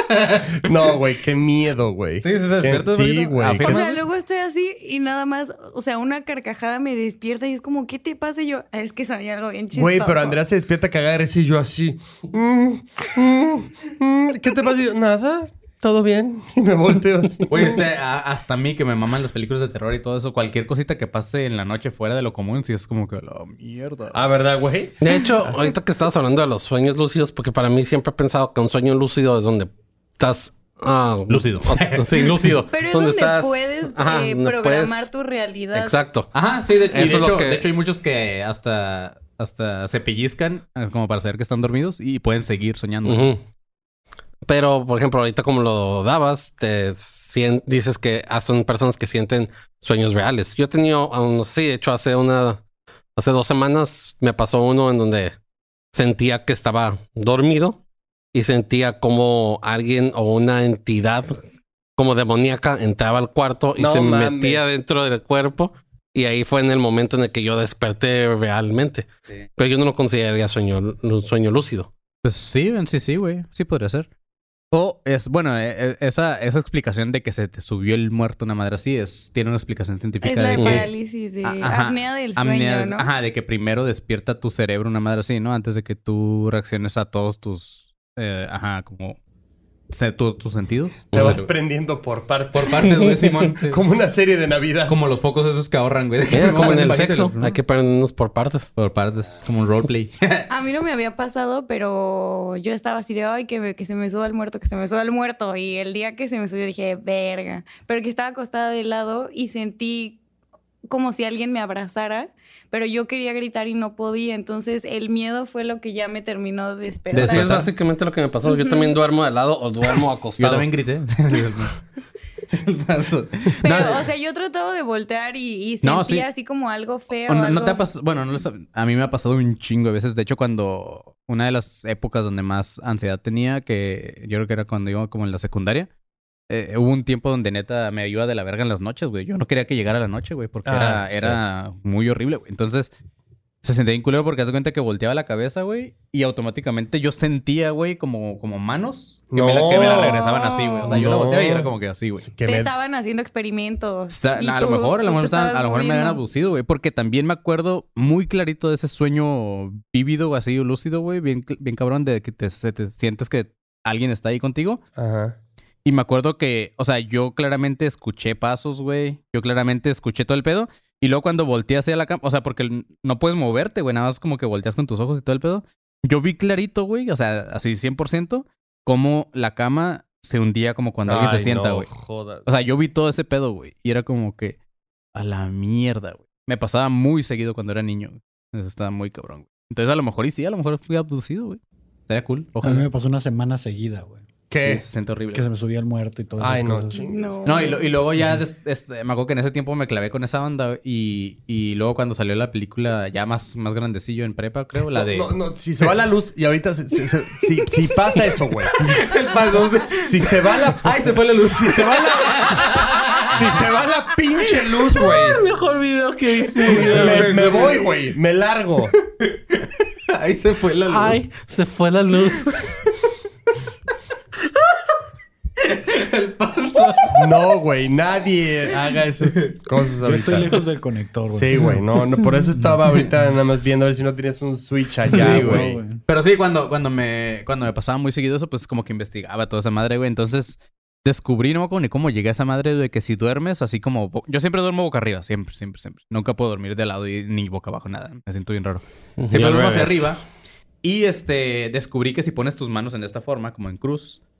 no, güey, qué miedo, güey. Sí, se despierta, Sí, güey. O sea, luego estoy así y nada más, o sea, una carcajada me despierta y es como, ¿qué te pasa? Y yo, "Ah, es que soñé algo bien chistoso. Güey, pero Andrea se despierta cagada y yo así. mm, mm, mm, ¿Qué te pasa? Y yo, nada, todo bien. Y me volteo. Güey, este, a- hasta a mí que me maman las películas de terror y todo eso, cualquier cosita que pase en la noche fuera de lo común, sí es como que la mierda. Ah, ¿verdad, güey? De hecho, ahorita que estabas hablando de los sueños lúcidos, porque para mí siempre he pensado que un sueño lúcido es donde estás... ah, Lúcido. o sea, sí, lúcido. Pero es donde, estás- puedes Ajá, eh, donde programar puedes- tu realidad. Exacto. Ajá, sí, de, y de Eso es lo hecho, que- de hecho hay muchos que hasta, hasta se pellizcan eh, como para saber que están dormidos y pueden seguir soñando. Pero, por ejemplo, ahorita como lo dabas, te sien- dices que ah, son personas que sienten sueños reales. Yo he tenido, aún sí, de hecho, hace una, hace dos semanas me pasó uno en donde sentía que estaba dormido y sentía como alguien o una entidad como demoníaca entraba al cuarto y No se mames. metía dentro del cuerpo. Y ahí fue en el momento en el que yo desperté realmente. Sí. Pero yo no lo consideraría sueño, sueño lúcido. Pues sí, en sí, sí, güey. Sí podría ser. O es, bueno, eh, eh, esa, esa explicación de que se te subió el muerto una madre así es, tiene una explicación científica Es la de parálisis, de ajá. apnea del sueño. Ajá, de que primero despierta tu cerebro una madre así, ¿no? Antes de que tú reacciones a todos tus... eh, ajá, como... se- tu- tus sentidos. Te vas prendiendo por partes. Por partes, güey, Simón. Sí. Como una serie de Navidad. Como los focos esos que ahorran, güey. Como en el sexo, hay que ponernos por partes. Por partes, como un roleplay. A mí no me había pasado, pero yo estaba así de, ay, que, me- que se me suba el muerto, que se me suba el muerto. Y el día que se me subió dije, verga. Pero que estaba acostada de lado y sentí como si alguien me abrazara, pero yo quería gritar y no podía. Entonces el miedo fue lo que ya me terminó de despertar. Sí, es Despertar. básicamente lo que me pasó. Yo también duermo de lado o duermo Yo acostado. también grité. Pero, No, o sea, yo trataba de voltear y, y sentía No, sí. así como algo feo. O no, te ha pasado, bueno, no a mí me ha pasado un chingo de veces. De hecho, cuando una de las épocas donde más ansiedad tenía, que yo creo que era cuando iba como en la secundaria, eh, hubo un tiempo donde neta me iba de la verga en las noches, güey. Yo no quería que llegara la noche, güey, porque Ah, era, era muy horrible, güey. Entonces, Se sentía bien culero porque haz de cuenta que volteaba la cabeza, güey. Y automáticamente yo sentía, güey, como, como manos que, me la, que me la No. regresaban así, güey. O sea, yo la No. volteaba y era como que así, güey. Te me- estaban haciendo experimentos. Está- y a lo mejor, a lo mejor, estaban- a lo mejor me habían abducido, güey. Porque también me acuerdo muy clarito de ese sueño vívido, así, lúcido, güey. Bien, bien cabrón de que te, se te sientes que alguien está ahí contigo. Ajá. Y me acuerdo que, o sea, yo claramente escuché pasos, güey. Yo claramente escuché todo el pedo. Y luego cuando volteé hacia la cama, o sea, porque no puedes moverte, güey. Nada más como que volteas con tus ojos y todo el pedo. Yo vi clarito, güey, o sea, así 100%, cómo la cama se hundía como cuando alguien se sienta, no güey. jodas. O sea, yo vi todo ese pedo, güey. Y era como que a la mierda, güey. Me pasaba muy seguido cuando era niño. güey. Eso estaba muy cabrón, güey. Entonces a lo mejor y sí, a lo mejor fui abducido, güey. Estaría cool. A mí Ojalá. me pasó una semana seguida, güey. ¿Qué? Sí, se siente horrible. Que se me subía el muerto y todo Ay, no, cosas. No. No, y, lo- y luego ya, des- me acuerdo que en ese tiempo me clavé con esa onda y, y luego cuando salió la película ya más, más grandecillo en prepa, creo, la de... No, no, si se va la luz y ahorita se- se- se- si, si pasa eso, güey. Si se va la. ¡Ay, se fue la luz! Si se va la. Si se va la pinche luz, güey. Mejor video que hice. Me, me voy, güey. Me largo. ¡Ay, se fue la luz! Ay, se fue la luz. No, güey. Nadie haga esas cosas Yo ahorita. estoy lejos del conector, güey. Sí, güey. No, no, por eso estaba ahorita nada más viendo a ver si no tienes un switch allá, güey. Pero sí, cuando, cuando, me, cuando me pasaba muy seguido eso, pues como que investigaba toda esa madre, güey. Entonces descubrí, no me acuerdo ni cómo llegué a esa madre de que si duermes así como... Yo siempre duermo boca arriba, siempre, siempre, siempre. Nunca puedo dormir de lado y ni boca abajo, nada. Me siento bien raro. Siempre duermo hacia arriba. Y este, descubrí que si pones tus manos en esta forma, como en cruz,